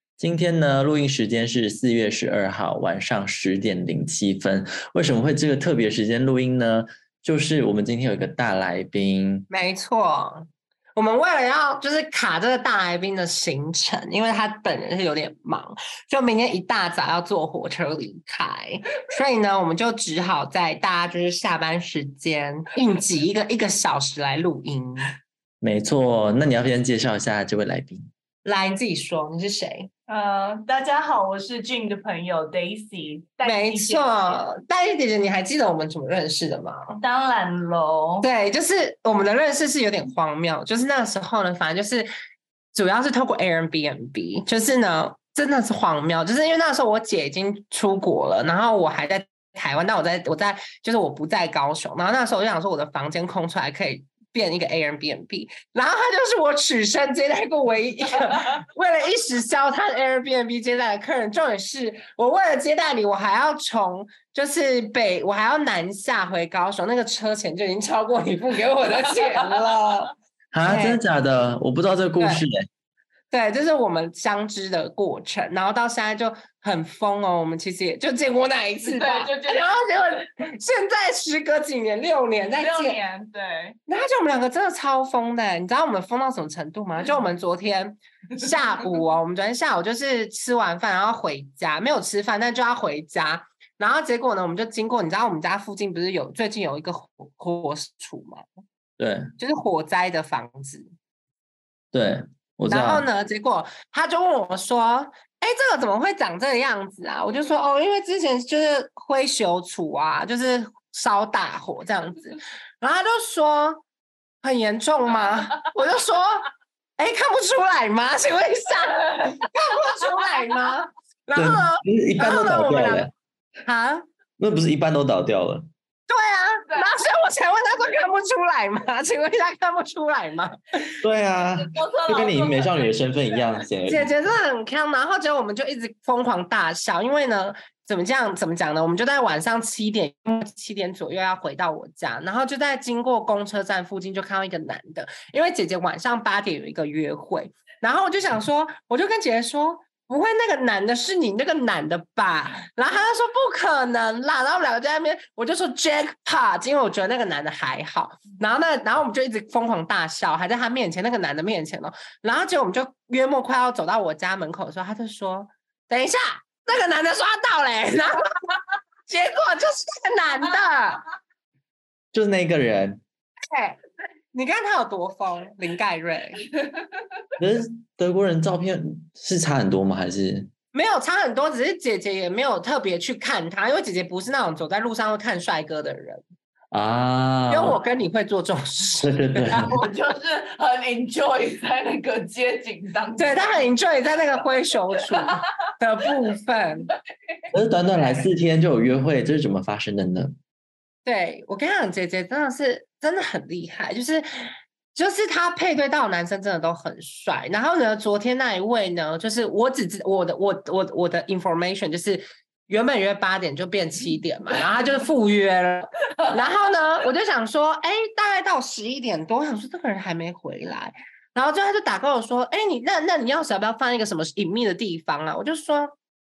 今天呢，录音时间是四月十二号晚上十点零七分。为什么会这个特别时间录音呢？就是我们今天有一个大来宾，没错。我们为了要就是卡这个大来宾的行程，因为他本人是有点忙，就明天一大早要坐火车离开，所以呢，我们就只好在大家就是下班时间应急一个一个小时来录音。没错。那你要不先介绍一下这位来宾？来，你自己说你是谁？呃，大家好，我是 Jim 的朋友 Daisy，黛西没姐姐错，黛西姐姐，你还记得我们怎么认识的吗？当然喽。对，就是我们的认识是有点荒谬，就是那个时候呢，反正就是主要是透过 Airbnb，就是呢真的是荒谬，就是因为那时候我姐已经出国了，然后我还在台湾，但我在我在就是我不在高雄，然后那时候我就想说我的房间空出来可以。变一个 Airbnb，然后它就是我此生接待过唯一一个为了一时消摊 Airbnb 接待的客人，重点是我为了接待你，我还要从就是北，我还要南下回高雄，那个车钱就已经超过你付给我的钱了。 啊，对真的假的？我不知道这个故事哎、对，这是我们相知的过程，然后到现在就很疯哦。我们其实也就见过那一次对，吧，就这 然样，后结果现在时隔几年，六年哎再六见，年，对，然后就我们两个真的超疯的欸，你知道我们疯到什么程度吗？就我们昨天下午哦，我们昨天下午就是吃完饭然后回家，没有吃饭但就要回家，然后结果呢，我们就经过，你知道我们家附近不是有最近有一个火火处嘛，对就是火灾的房子，对，我知然后道。呢，结果他就问我说：“哎，这个怎么会长这个样子啊？”我就说：“哦，因为之前就是灰朽处啊，就是烧大火这样子。”然后他就说：“很严重吗？”我就说：“哎，看不出来吗？请问一下，看不出来吗？”然后呢，不是一般都然后呢倒我掉们俩了，欸啊，那不是一般都倒掉了。对啊，对然后所以我才问他说：“看不出来吗？请问一下，看不出来吗？”对啊，公车就跟老你公美很少女的爱身份一吃样，简而姐言之姐真的很康，然后结果我们就一直疯狂大笑，因为呢，怎么这样怎么讲呢？我们就在晚上七点七点左右要回到我家，然后就在经过公车站附近就看到一个男的，因为姐姐晚上八点有一个约会，然后我就想说，我就跟姐姐说。不会，那个男的是你那个男的吧？然后她就说不可能啦，然后我们两个就在那边，我就说 jackpot，因为我觉得那个男的还好。然后那，然后我们就一直疯狂大笑，还在他面前那个男的面前哦。然后结果我们就约莫快要走到我家门口的时候，他就说：“等一下，那个男的刷到嘞、 然后结果就是那个男的，就是那个人，对，你看他有多疯，林盖瑞可是德国人照片是差很多吗？还是没有差很多，只是姐姐也没有特别去看他，因为姐姐不是那种走在路上会看帅哥的人，啊？因为我跟你会做这种事。 对对对，然后我就是很 enjoy 在那个街景当中，对他很 enjoy 在那个挥手处的部分，可是短短来四天就有约会，这是怎么发生的呢？对我跟你讲，姐姐真的是真的很厉害，就是就是她配对到的男生真的都很帅。然后呢，昨天那一位呢，就是我只知我的我我我的 information 就是原本约八点就变七点嘛，然后他就是赴约了。然后呢，我就想说，哎，大概到十一点多，我想说这个人还没回来。然后就他就打给我说，哎，你那那你钥匙要不要放一个什么隐秘的地方啊？我就说，